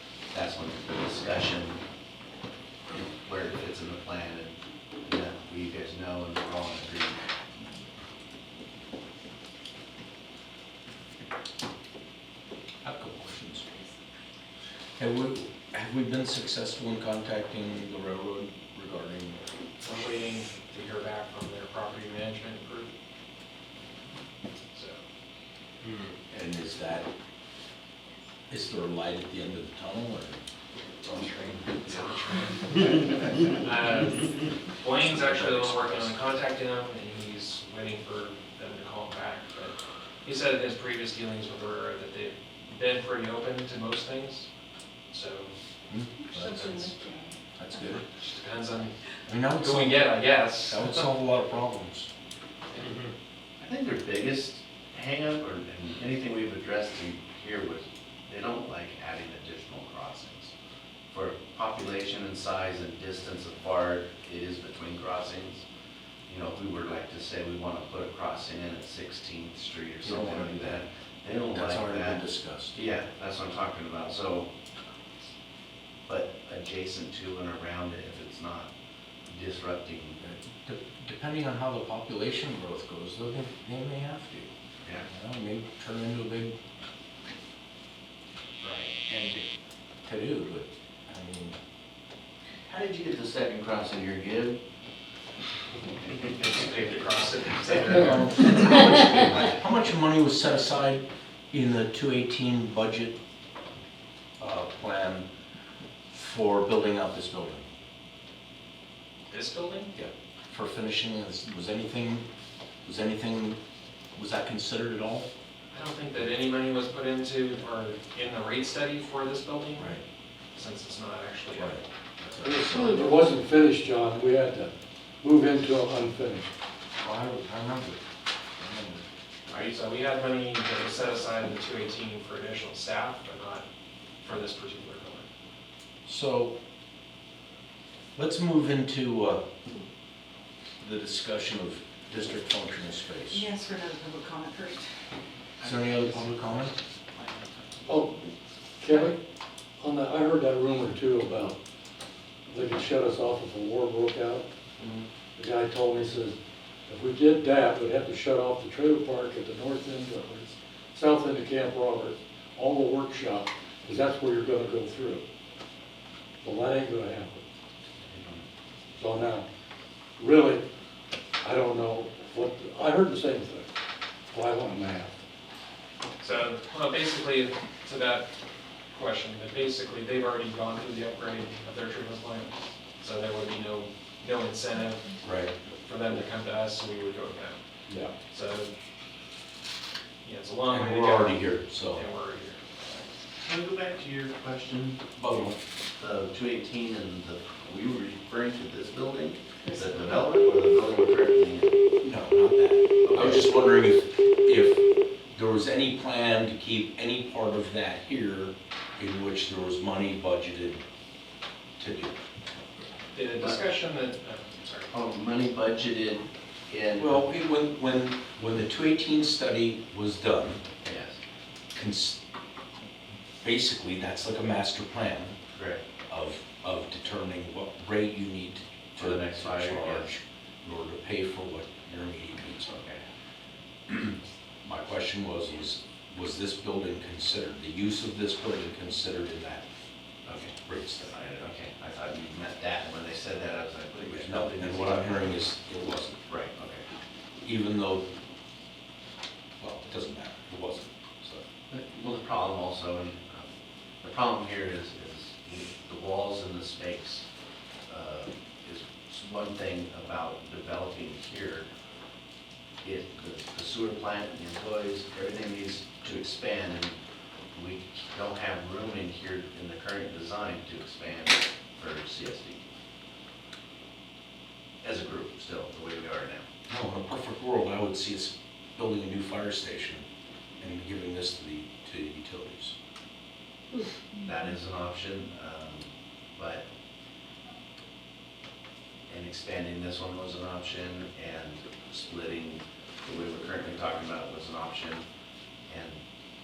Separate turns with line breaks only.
that's when the discussion, where it fits in the plan, and, and that we guys know and we're all in agreement.
I've got questions. Have we, have we been successful in contacting the railroad regarding,
We're waiting to hear back from their property management group. So,
and is that, is there a light at the end of the tunnel or?
on train, it's on train. Uh, Blaine's actually the one working on contacting them, and he's waiting for them to call back. But he said in his previous dealings with the railroad that they've been pretty open to most things. So,
Hmm? That's- That's good.
just depends on
I mean, that would
who we
solve,
get, I guess.
that would solve a lot of problems.
I think their biggest hangup, or and anything we've addressed in here was, they don't like adding additional crossings. For population and size and distance apart it is between crossings. You know, if we were like to say we want to put a crossing in at Sixteenth Street or
They don't
something
wanna do
like that,
that.
they don't
That's
like
already been
that.
discussed.
Yeah, that's what I'm talking about, so, but adjacent to and around it, if it's not disrupting,
De- Depending on how the population growth goes, though, they, they may have to. You
yeah.
know, maybe turn into a big
Right.
and to-do, but, I mean,
How did you get the second crossing here, Gib?
Just paved across it.
How much money was set aside in the 218 budget uh, plan for building out this building?
This building?
For finishing this, was anything, was anything, was that considered at all?
I don't think that any money was put into or in the rate study for this building,
Right.
since it's not actually.
As soon as it wasn't finished, John, we had to move into it unfinished.
uh, I I remember. I remember.
Right, so we had money that was set aside in two eighteen for additional staff, but not for this particular building.
So, let's move into uh, the discussion of district functional space.
Yes, for another public comment first.
Is there any other public comment?
Oh, Kevin, on that, I heard that rumor too about they could shut us off if a war broke out.
Mm-hmm.
The guy told me, he says, if we did that, we'd have to shut off the trailer park at the north end of, or south end of Camp Roberts, all the workshop, because that's where you're gonna go through. Well, that ain't gonna happen. So now, really, I don't know what, I heard the same thing. Why want to map?
So, well, basically, to that question, that basically they've already gone through the upgrade of their treatment plant, so there would be no, no incentive
Right.
for them to come to us, so we would go with them.
Yeah.
So, yeah, it's a long way to
And
go.
we're already here, so.
And we're already here.
Can I go back to your question?
Bubble.
The two eighteen and the, we were referring to this building, the development or the building we're currently in?
No, not that. I was just wondering if, if there was any plan to keep any part of that here in which there was money budgeted to do.
The discussion that, oh, sorry.
Oh, money budgeted in.
Well, it- when, when, when the 218 study was done,
Yes,
cons- basically, that's like a master plan
correct.
of, of determining what rate you need to
For the next five years, yeah.
charge in order to pay for what your immediate needs are.
Okay.
My question was, was, was this building considered, the use of this building considered in that
Okay.
rate study?
I- Okay, I thought you meant that, and when they said that, I was like, wait, there's nothing.
And what I'm hearing is it wasn't,
Right, okay.
even though, well, it doesn't matter, it wasn't, so.
Well, the problem also, and um, the problem here is, is the walls and the space uh, is one thing about developing here. It, the- the sewer plant, the employees, everything needs to expand, and we don't have room in here in the current design to expand for CSD. As a group, still, the way we are now.
No, in a perfect world, I would see us building a new fire station and giving this to the, to the utilities.
That is an option, um, but, and expanding this one was an option, and splitting the way we're currently talking about was an option, and